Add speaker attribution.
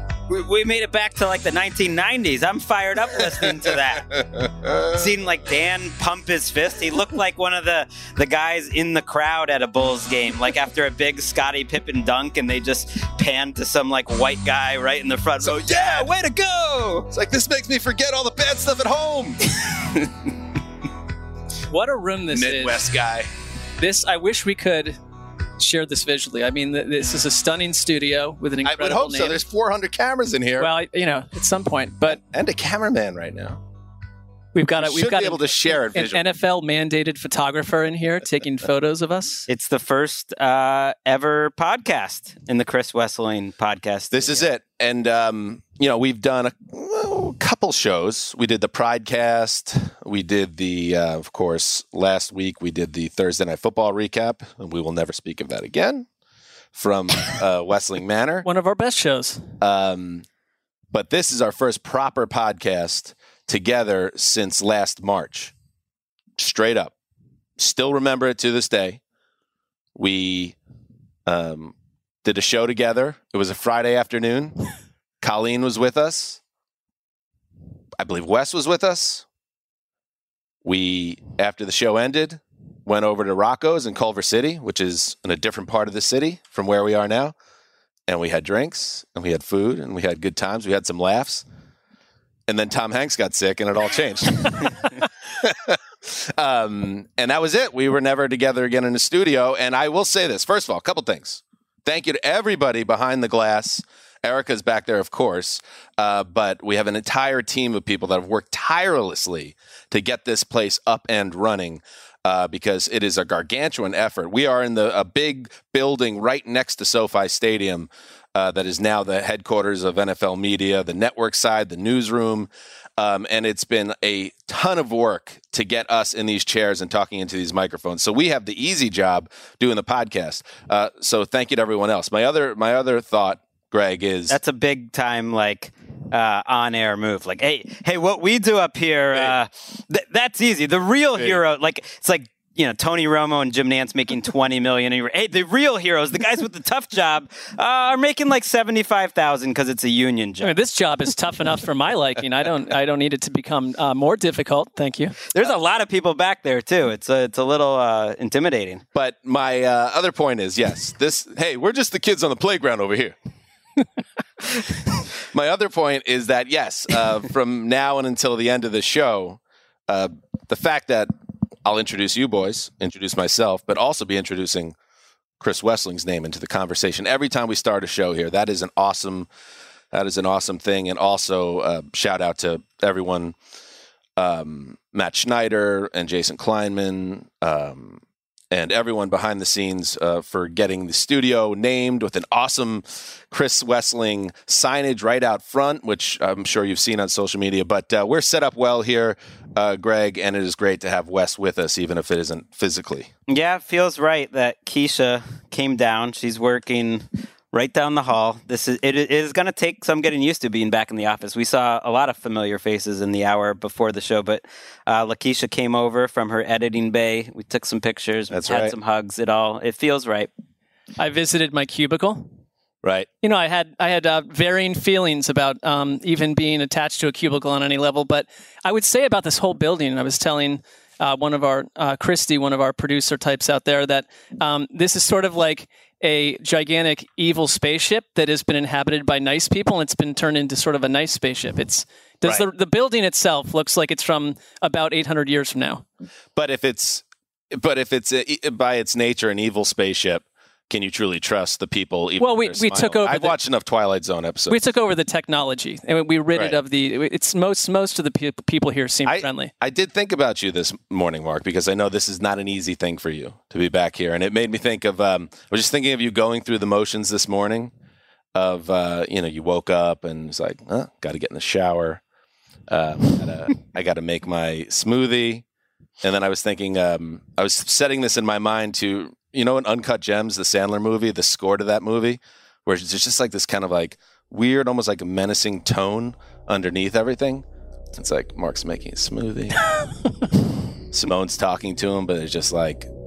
Speaker 1: We, we made it back to like the 1990s. I'm fired up listening to that. Seeing like Dan pump his fist. He looked like one of the, the guys in the crowd at a Bulls game, like after a big Scottie Pippen dunk, and they just panned to some like white guy right in the front. So, yeah, way to go!
Speaker 2: It's like this makes me forget all the bad stuff at home.
Speaker 3: What a room this
Speaker 2: Midwest
Speaker 3: is.
Speaker 2: Midwest guy.
Speaker 3: This I wish we could share this visually. I mean, th- this is a stunning studio with an incredible.
Speaker 2: I would hope so. There's 400 cameras in here.
Speaker 3: well, I- you know, at some point, but
Speaker 2: and a cameraman right now.
Speaker 3: we've got a
Speaker 2: We
Speaker 3: we've
Speaker 2: should
Speaker 3: got
Speaker 2: be able
Speaker 3: an,
Speaker 2: to share it
Speaker 3: an. NFL mandated photographer in here taking photos of us.
Speaker 1: It's the first uh, ever podcast in the Chris Wesseling podcast.
Speaker 2: This is it. And, um, you know, we've done a, well, couple shows. We did the Pride cast. We did the, uh, of course, last week we did the Thursday Night Football recap. And we will never speak of that again from uh, Wesseling Manor.
Speaker 3: One of our best shows.
Speaker 2: Um, but this is our first proper podcast together since last March. Straight up. Still remember it to this day. We um, did a show together. It was a Friday afternoon. Colleen was with us. I believe Wes was with us. We, after the show ended, went over to Rocco's in Culver City, which is in a different part of the city from where we are now and we had drinks and we had food and we had good times. We had some laughs. And then Tom Hanks got sick and it all changed. um, and that was it. We were never together again in the studio. And I will say this first of all, a couple things. Thank you to everybody behind the glass. Erica's back there, of course. Uh, but we have an entire team of people that have worked tirelessly to get this place up and running uh, because it is a gargantuan effort. We are in the a big building right next to SoFi Stadium uh, that is now the headquarters of NFL Media, the network side, the newsroom. Um, and it's been a ton of work to get us in these chairs and talking into these microphones. So we have the easy job doing the podcast. Uh, so thank you to everyone else. My other my other thought, Greg, is
Speaker 1: That's a big time like uh, on air move. Like, hey, hey, what we do up here, uh, th- that's easy. The real hero, like it's like you know Tony Romo and Jim Nantz making twenty million. And you're, hey, the real heroes, the guys with the tough job, uh, are making like seventy five thousand because it's a union job.
Speaker 3: I
Speaker 1: job.
Speaker 3: mean, this job is tough enough for my liking. I don't I don't need it to become uh, more difficult. Thank you.
Speaker 1: There's a lot of people back there too. It's a, it's a little uh, intimidating.
Speaker 2: But my uh, other point is yes, this, hey, we're just the kids on the playground over here. My other point is that, yes, uh, from now and until the end of the show, uh, the fact that I'll introduce you boys, introduce myself, but also be introducing Chris Wesseling's name into the conversation every time we start a show here. That is an awesome, that is an awesome thing. And also, uh, shout out to everyone, um, Matt Schneider and Jason Kleinman, um, and everyone behind the scenes uh, for getting the studio named with an awesome Chris Wesseling signage right out front, which I'm sure you've seen on social media. But uh, we're set up well here, uh, Greg, and it is great to have Wes with us, even if it isn't physically.
Speaker 1: Yeah, it feels right that Keisha came down. She's working right down the hall. This is it is going to take some getting used to being back in the office. We saw a lot of familiar faces in the hour before the show, but uh, Lakeisha came over from her editing bay. We took some pictures.
Speaker 2: That's
Speaker 1: had
Speaker 2: right.
Speaker 1: some hugs. It all it feels right.
Speaker 3: I visited my cubicle.
Speaker 2: Right.
Speaker 3: You know, I had I had uh, varying feelings about um, even being attached to a cubicle on any level. But I would say about this whole building, I was telling uh, one of our uh, Christy, one of our producer types out there, that um, this is sort of like a gigantic evil spaceship that has been inhabited by nice people, and it's been turned into sort of a nice spaceship. It's does
Speaker 2: Right.
Speaker 3: the the building itself looks like it's from about 800 years from now.
Speaker 2: But if it's, but if it's a, uh, by its nature an evil spaceship, can you truly trust the people? Even
Speaker 3: Well, we- we took over
Speaker 2: I've
Speaker 3: the-
Speaker 2: watched enough Twilight Zone episodes.
Speaker 3: We took over the technology, and we rid
Speaker 2: Right.
Speaker 3: it of the. It's most most of the pe- people here seem
Speaker 2: I-
Speaker 3: friendly.
Speaker 2: I did think about you this morning, Mark, because I know this is not an easy thing for you to be back here, and it made me think of. Um, I was just thinking of you going through the motions this morning. Of uh, you know, you woke up and it's like, huh, got to get in the shower. Uh, gotta, I got to make my smoothie, and then I was thinking, um, I was setting this in my mind to you know, in Uncut Gems, the Sandler movie, the score to that movie, where it's just like this kind of like weird, almost like a menacing tone underneath everything. It's like Mark's making a smoothie. Simone's talking to him, but it's just like,